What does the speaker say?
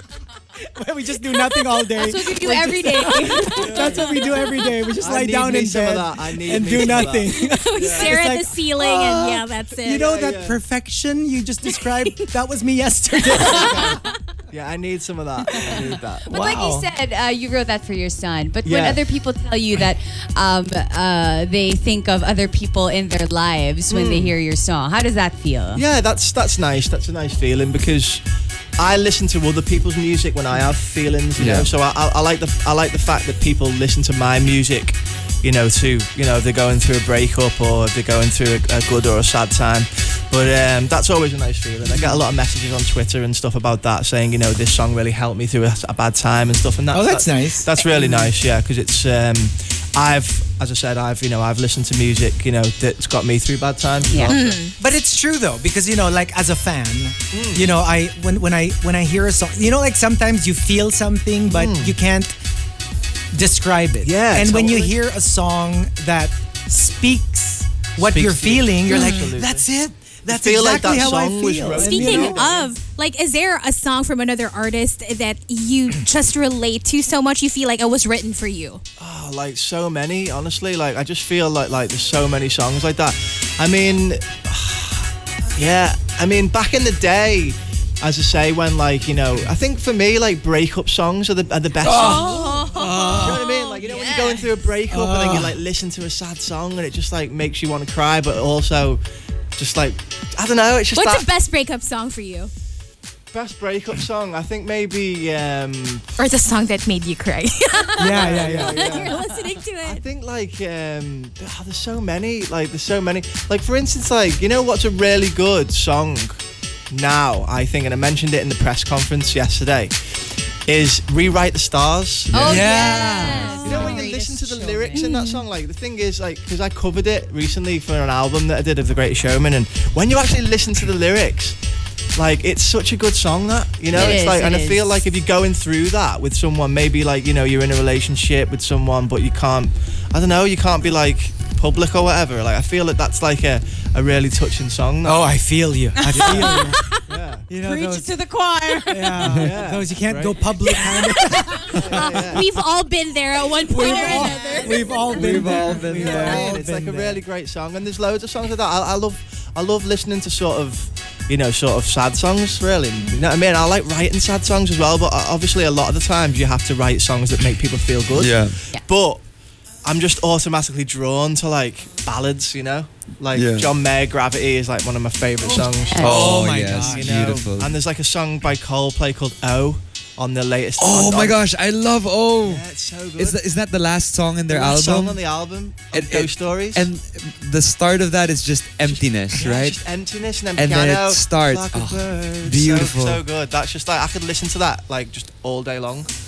we just do nothing all day. That's what you do every day. That's what we do every day. We just I lie need down me in some of bed that. I need and me do some of that. nothing. We stare at like, the ceiling and yeah, that's it. you know Yeah, that yeah. perfection you just described? that was me yesterday. yeah, I need some of that. I need that. But like you Wow. said, uh, you wrote that for your son. But when Yeah. other people tell you that um, uh, they think of other people in their lives when Mm. they hear your song, how does that feel? Yeah, that's that's nice. That's a nice feeling because I listen to other people's music when I have feelings, you Yeah. know. So I, I, I like the I like the fact that people listen to my music, you know, too. You know, if they're going through a breakup or if they're going through a, a good or a sad time. But um, that's always a nice feeling. I get a lot of messages on Twitter and stuff about that, saying you know this song really helped me through a, a bad time and stuff. And that, Oh, that's that- nice. That's really nice, yeah, because it's. Um, I've, as I said, I've you know I've listened to music, you know, that's got me through bad times. Yeah. But it's true though, because you know, like as a fan, you know, I when when I when I hear a song, you know, like sometimes you feel something, but you can't describe it. Yeah, And when you totally. hear a song that speaks what Speaks you're to you. feeling, you're Absolutely. like, that's it. That's feel like exactly that how I song was feel. wrote- And, you Speaking know, of, like, is there a song from another artist that you just relate to so much you feel like it was written for you? Oh, like so many, honestly. Like I just feel like like there's so many songs like that. I mean, yeah. I mean, back in the day, as I say, when like you know, I think for me, like breakup songs are the are the best. Oh. songs. Do you know what I mean? Like you know when you're going through a breakup and then you like listen to a sad song and it just like makes you want to cry, but also just like I don't know. It's just What's that the best breakup song for you? best breakup song. I think maybe. um Or the song that made you cry? yeah, yeah, yeah. You're listening to I it. think like um, oh, there's so many. Like there's so many. Like for instance, like you know what's a really good song now? I think, and I mentioned it in the press conference yesterday. Is rewrite the stars. Oh, Yeah. yes. You know when you Greatest listen to the showman. lyrics in that song, like the thing is, like because I covered it recently for an album that I did of The Greatest Showman, and when you actually listen to the lyrics, like it's such a good song that you know It it's is, like, it and I is. feel like if you're going through that with someone, maybe like you know you're in a relationship with someone, but you can't, I don't know, you can't be like public or whatever. Like I feel that that's like a a really touching song. That, Oh, I feel you. I feel yeah. you. You know Mm, Preach those, to the choir. yeah, Yeah. those you can't Right. go public. We've all been there at one point or another. We've all been We've there. all been We've there. all Yeah, it's been like a there. really great song, and there's loads of songs like that. I, I love, I love listening to sort of, you know, sort of sad songs. Really, you know what I mean? I like writing sad songs as well, but o- obviously a lot of the times you have to write songs that make people feel good. Yeah. But I'm just automatically drawn to like ballads, you know, like Yeah. John Mayer, "Gravity" is like one of my favorite songs. Oh my yes, gosh. You know? beautiful. And there's like a song by Coldplay called "Oh" on the latest. oh on- my on- gosh, I love Oh. Yeah, it's so good. Is that, is that the last song in their The last album? song on the album? And- And, Ghost and- Stories. and the start of that is just emptiness, Yeah, right? Just emptiness and then And then piano. it starts. Like a Oh, bird. beautiful. So, so good. That's just like I could listen to that like just all day long.